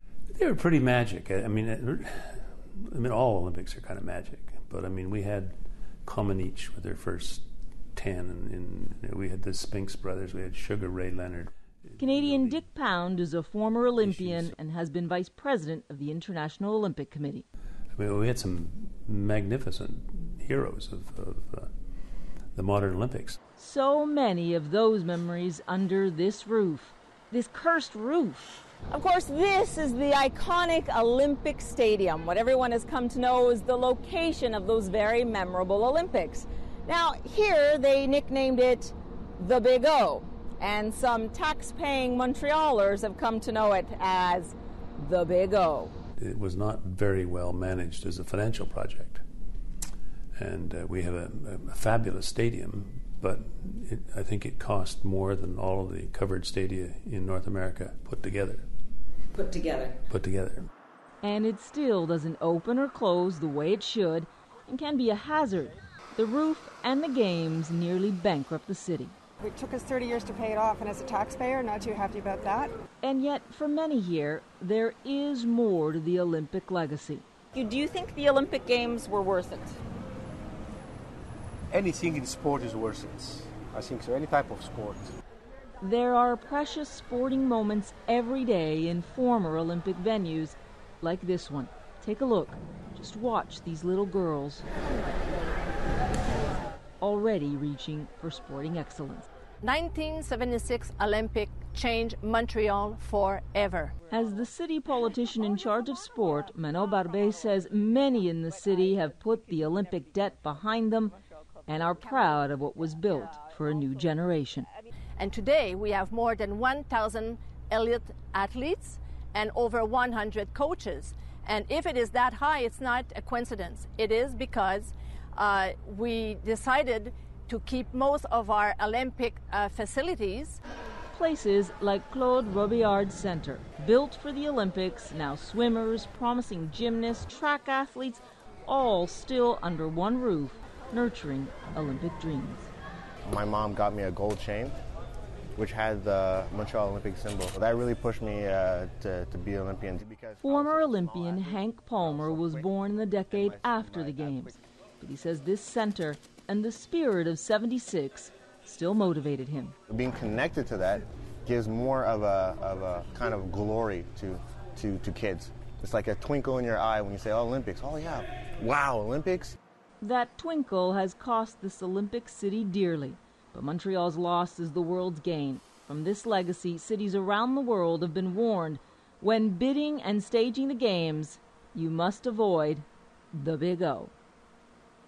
They were pretty magic. I mean, I mean, all Olympics are kind of magic. But I mean, we had Comaneci with their first 10, and, and we had the Spinks brothers, we had Sugar Ray Leonard. Canadian Dick Pound is a former Olympian and has been vice president of the International Olympic Committee. I mean, we had some magnificent heroes of, of uh, the modern Olympics. So many of those memories under this roof, this cursed roof. Of course, this is the iconic Olympic Stadium. What everyone has come to know is the location of those very memorable Olympics. Now, here they nicknamed it the Big O, and some tax paying Montrealers have come to know it as the Big Owe. It was not very well managed as a financial project. And uh, we have a, a, fabulous stadium, but it, I think it cost more than all of the covered stadia in North America put together. Put together. Put together. And it still doesn't open or close the way it should and can be a hazard. The roof and the games nearly bankrupt the city. It took us 30 years to pay it off, and as a taxpayer, not too happy about that. And yet, for many here, there is more to the Olympic legacy. Do you think the Olympic Games were worth it? Anything in sport is worth it. I think so, any type of sport. There are precious sporting moments every day in former Olympic venues, like this one. Take a look. Just watch these little girls already reaching for sporting excellence. 1976 Olympic changed Montreal forever. As the city politician in charge of sport, Manon Barbe says many in the city have put the Olympic debt behind them and are proud of what was built for a new generation. And today we have more than 1,000 elite athletes and over 100 coaches. And if it is that high, it's not a coincidence. It is because uh, we decided to keep most of our Olympic uh, facilities. Places like Claude Robillard Center, built for the Olympics, now swimmers, promising gymnasts, track athletes, all still under one roof, nurturing Olympic dreams. My mom got me a gold chain, which had the Montreal Olympic symbol. That really pushed me uh, to, to be Olympian. Because Former Olympian Hank Palmer was born in the decade after the Games. But he says this center and the spirit of 76 still motivated him. Being connected to that gives more of a, of a kind of glory to, to, to kids. It's like a twinkle in your eye when you say, oh, Olympics. Oh, yeah. Wow, Olympics. That twinkle has cost this Olympic city dearly, but Montreal's loss is the world's gain. From this legacy, cities around the world have been warned when bidding and staging the games, you must avoid the Big O.